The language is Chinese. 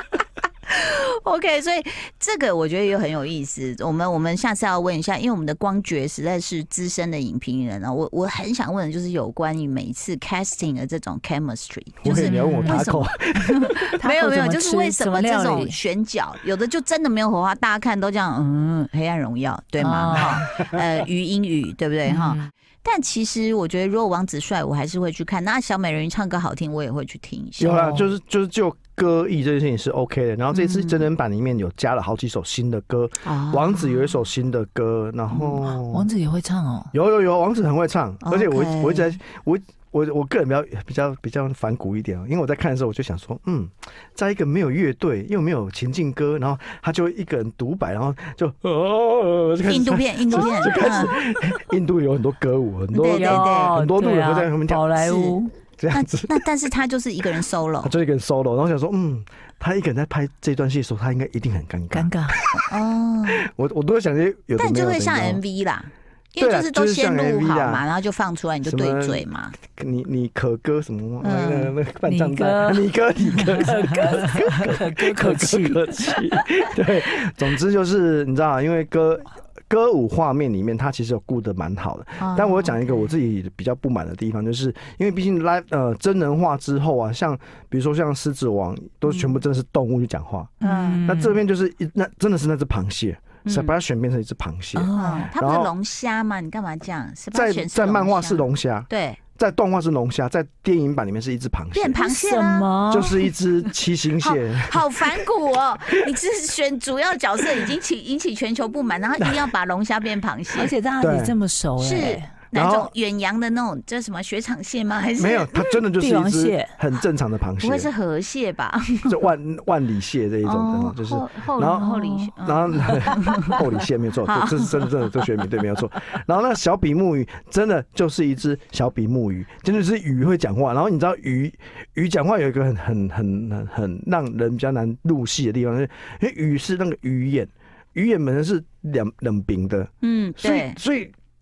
OK，所以这个我觉得也很有意思。我们我们下次要问一下，因为我们的光觉实在是资深的影评人了、啊我我很想问的就是有关于每一次 casting 的这种 chemistry，就我是也你要问我为他什口么，他没有没有，怎就吃是为什么这料种理选角，有的就真的没有火花，大家看都这样，嗯，黑暗荣耀对吗？哈、 呃，余英语对不对哈？啊嗯但其实我觉得，如果王子帅，我还是会去看。那小美人鱼唱歌好听，我也会去听一下有。啦，哦就是就是就歌艺这件事情是 OK 的。然后这次嗯真人版里面有加了好几首新的歌，啊王子有一首新的歌，然后王子也会唱哦，有有有，王子很会唱，而且我 OK 我一直在我。我我个人比较比较比较反骨一点哦，因为我在看的时候我就想说，嗯，在一个没有乐队又没有情境歌，然后他就一个人独白，然后就哦，就开始印度片，印度片，嗯印度有很多歌舞，很多对对对很多路对人啊会在他们讲宝莱坞这那样子。那但是他就是一个人 solo 他就一个人 solo，然后想说，嗯，他一个人在拍这段戏的时候，他应该一定很尴尬尴。尬， 哦，我我都会想这些有的但没就有的，会你知道像吗 MV 啦，因为对就啊是都就是先像录 MV 好啦嘛，然后就放出来，你就什对么嘴嘛。你你可歌什么嗯那个那个半藏你在歌 你歌你 歌可歌可可歌泣，可泣， 对，总之就是你知道，因为歌歌舞画面里面，它其实有顾得蛮好的。哦但我讲一个我自己比较不满的地方，就是因为毕竟 live 呃真人化之后啊，像比如说像狮子王，都全部真的是动物去讲话，嗯那这边就是一那真的是那只螃蟹，是嗯把它选变成一只螃蟹。哦嗯，他不是然后龙虾吗？你干嘛这样？是在在漫画是，龙虾，对，在动画是龙虾，在电影版里面是一只螃蟹变，螃蟹什啦。么？就是一只七星蟹。哦好反骨哦！你是选主要角色已经起引起全球不满，然后一定要把龙虾变螃而蟹，且大家对也这么熟哎、是 然哪后种远洋的那种，这什么雪场蟹吗？还是 没有，它真的就是帝一王只蟹很正常的螃不会是哦蟹，河蟹吧？就万万里蟹这一种的，就是后后然后后里学，嗯 然后厚里蟹没有错，哦对这是真的真的这学名对没有错。然后那个小比目鱼真的就是一只小比目鱼，真的是鱼会讲话。然后你知道鱼鱼讲话有一个很很很很很让人比较难入戏的地方，就是因为鱼是那个鱼眼，鱼眼本身是冷冷冰的，嗯，所以对，所以